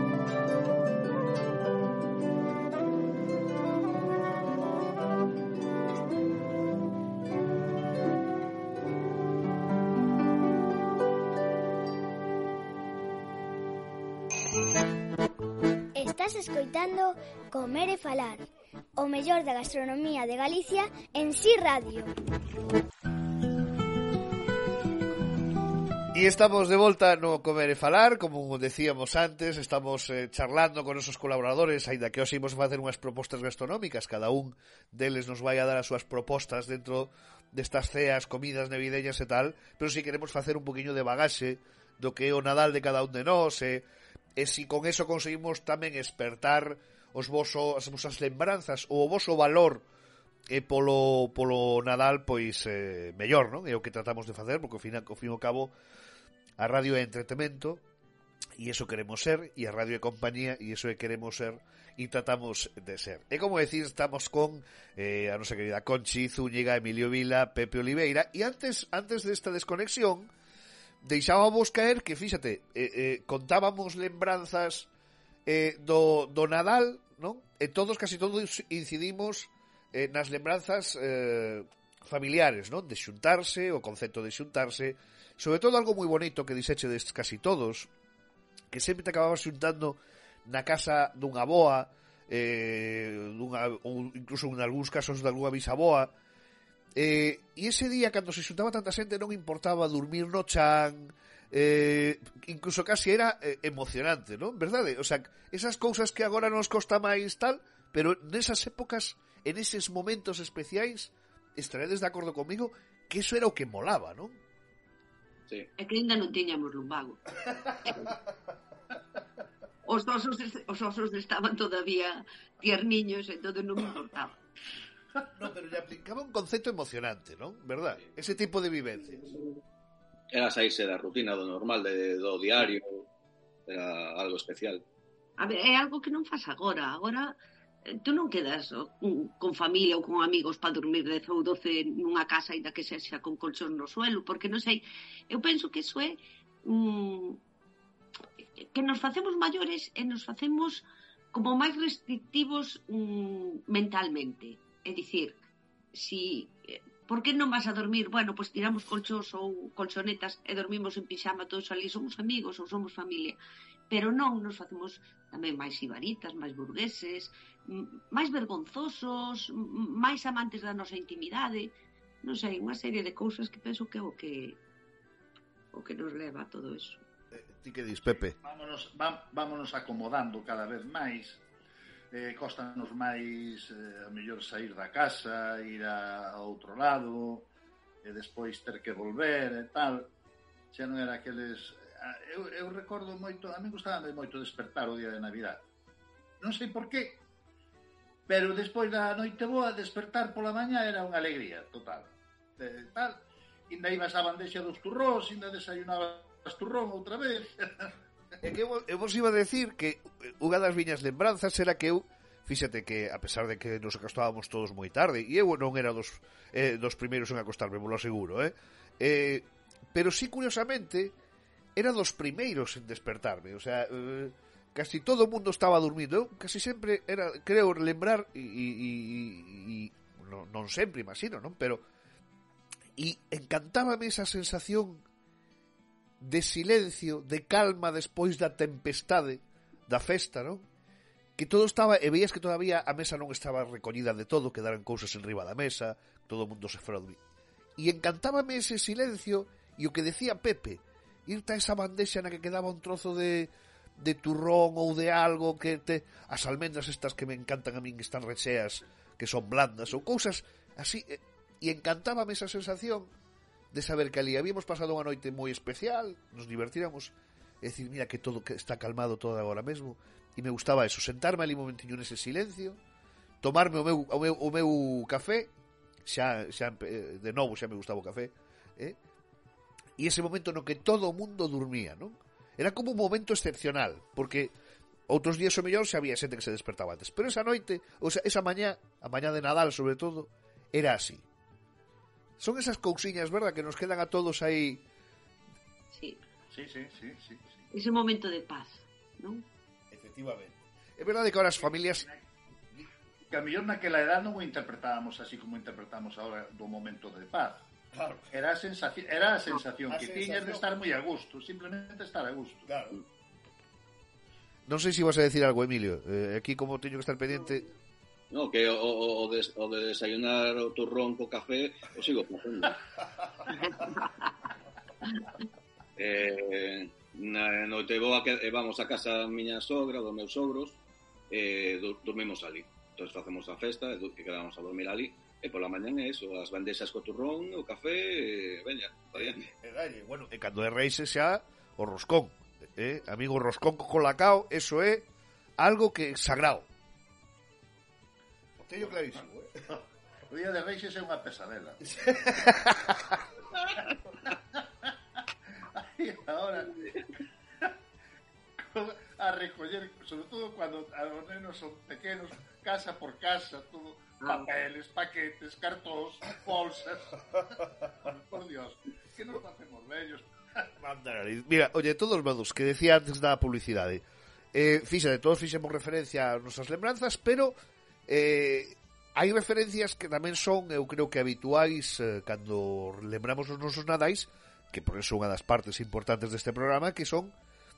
Estás escoitando Comer e Falar, o mellor da gastronomía de Galicia en Si sí Radio. E estamos de volta no Comer e Falar, como decíamos antes, estamos eh, charlando con nosos colaboradores, aínda que os imos facer unhas propostas gastronómicas, cada un deles nos vai a dar as súas propostas dentro destas ceas, comidas navideñas e tal, pero si queremos facer un poquinho de bagaxe do que é o Nadal de cada un de nós, e eh, e si con eso conseguimos tamén espertar os voso, as vosas lembranzas ou o voso valor e polo, polo Nadal pois eh, mellor, non? É o que tratamos de facer porque ao fin, ao fin ao cabo a radio é entretemento e eso queremos ser e a radio é compañía e eso é queremos ser e tratamos de ser. E como decir, estamos con eh, a nosa querida Conchi, Zúñiga, Emilio Vila, Pepe Oliveira e antes antes desta desconexión deixábamos caer que, fíxate, eh, eh, contábamos lembranzas eh, do, do Nadal, non? E todos, casi todos incidimos eh, nas lembranzas eh, familiares, non? De xuntarse, o concepto de xuntarse, sobre todo algo moi bonito que diseche des casi todos, que sempre te acababas xuntando na casa dunha boa, eh, dunha, ou incluso en algúns casos de algunha bisaboa, Eh, e ese día, cando se xuntaba tanta xente, non importaba dormir no chan, eh, incluso casi era eh, emocionante, non? Verdade? O sea, esas cousas que agora nos costa máis tal, pero nesas épocas, en eses momentos especiais, estaredes de acordo comigo que eso era o que molaba, non? Sí. É que ainda non tiñamos lumbago. os osos, os osos estaban todavía tierniños, entón non me importaba. No, pero le aplicaba un concepto emocionante, ¿no? ¿Verdad? Sí. Ese tipo de vivencias. Era saírse da rutina do normal, de, do diario, era algo especial. A ver, é algo que non faz agora. Agora, eh, tú non quedas mm, con familia ou con amigos para dormir 10 ou 12 nunha casa, ainda que sexa con colchón no suelo, porque non sei, eu penso que iso é mm, que nos facemos maiores e nos facemos como máis restrictivos mm, mentalmente. É dicir, si eh, por que non vas a dormir? Bueno, pois tiramos colchos ou colchonetas e dormimos en pixama todos ali, somos amigos ou somos familia. Pero non nos facemos tamén máis ibaritas, máis burgueses, máis vergonzosos, máis amantes da nosa intimidade, non sei, unha serie de cousas que penso que é o que o que nos leva a todo eso. Eh, ti que dis, Pepe? Vámonos, va, vámonos acomodando cada vez máis eh, costanos máis eh, a mellor sair da casa, ir a, a outro lado, e despois ter que volver e tal. Xa non era aqueles... Eu, eu recordo moito, a mí gustaba moito despertar o día de Navidad. Non sei por qué, pero despois da noite boa, despertar pola mañá era unha alegría total. E, tal, inda ibas a bandexa dos turróns, inda desayunabas turrón outra vez. É que eu, eu vos iba a decir que unha das miñas lembranzas era que eu Fíxate que, a pesar de que nos acostábamos todos moi tarde, e eu non era dos, eh, dos primeiros en acostarme, vos lo aseguro, eh? eh pero sí, curiosamente, era dos primeiros en despertarme, o sea, eh, casi todo o mundo estaba dormindo, eu casi sempre era, creo, lembrar, e, e, e, e non, non sempre, imagino, non? Pero, e encantábame esa sensación de silencio, de calma despois da tempestade, da festa, non? Que todo estaba, e veías que todavía a mesa non estaba recollida de todo, quedaran cousas en riba da mesa, todo o mundo se fora dormir. E encantábame ese silencio e o que decía Pepe, irte a esa bandexa na que quedaba un trozo de, de turrón ou de algo que te... As almendras estas que me encantan a min que están recheas, que son blandas, ou cousas así. E encantábame esa sensación de saber que ali habíamos pasado unha noite moi especial, nos divertiramos, e decir, mira que todo que está calmado todo agora mesmo, e me gustaba eso, sentarme ali un momentiño nese silencio, tomarme o meu, o meu, o meu café, xa, xa, eh, de novo xa me gustaba o café, eh? e ese momento no que todo o mundo dormía, non? Era como un momento excepcional, porque outros días o mellor xa había xente que se despertaba antes, pero esa noite, ou sea, esa mañá, a mañá de Nadal sobre todo, era así Son esas cousiñas, verdad, que nos quedan a todos aí Sí, Sí, sí, sí, sí, sí. ese momento de paz, non? Efectivamente. É verdade que ahora as familias Que a mellor naquela edad non o interpretábamos así como interpretamos ahora do momento de paz. Claro, Era a sensación, era a sensación A que tiñas de estar moi a gusto, simplemente estar a gusto. claro. non sei se ibas a decir algo, Emilio. Eh, aquí como teño que estar pendiente... No, No, que o, o, o, de, o de desayunar o turrón co café o sigo facendo. eh, na noite vou a, eh, vamos a casa da miña sogra, dos meus sogros, eh, dormimos ali. Entón facemos a festa, eh, que quedamos a dormir ali, E pola mañan é iso, as bandexas co turrón, o café, e veña, está. E, dalle, bueno, e cando é reis xa, o roscón. Eh? Amigo, o roscón co colacao, eso é algo que é sagrado. Teño clarísimo, eh? O día de Reixes é unha pesadela. e agora a recoller, sobre todo cando os nenos son pequenos, casa por casa, todo papeles, paquetes, cartóns, bolsas. por Dios, que nos facemos vellos. Mira, oye, todos os modos que decía antes da publicidade eh, de todos fixemos referencia a nosas lembranzas pero Eh, hai referencias que tamén son, eu creo que habituais eh, cando lembramos os nosos nadais, que por eso unha das partes importantes deste programa, que son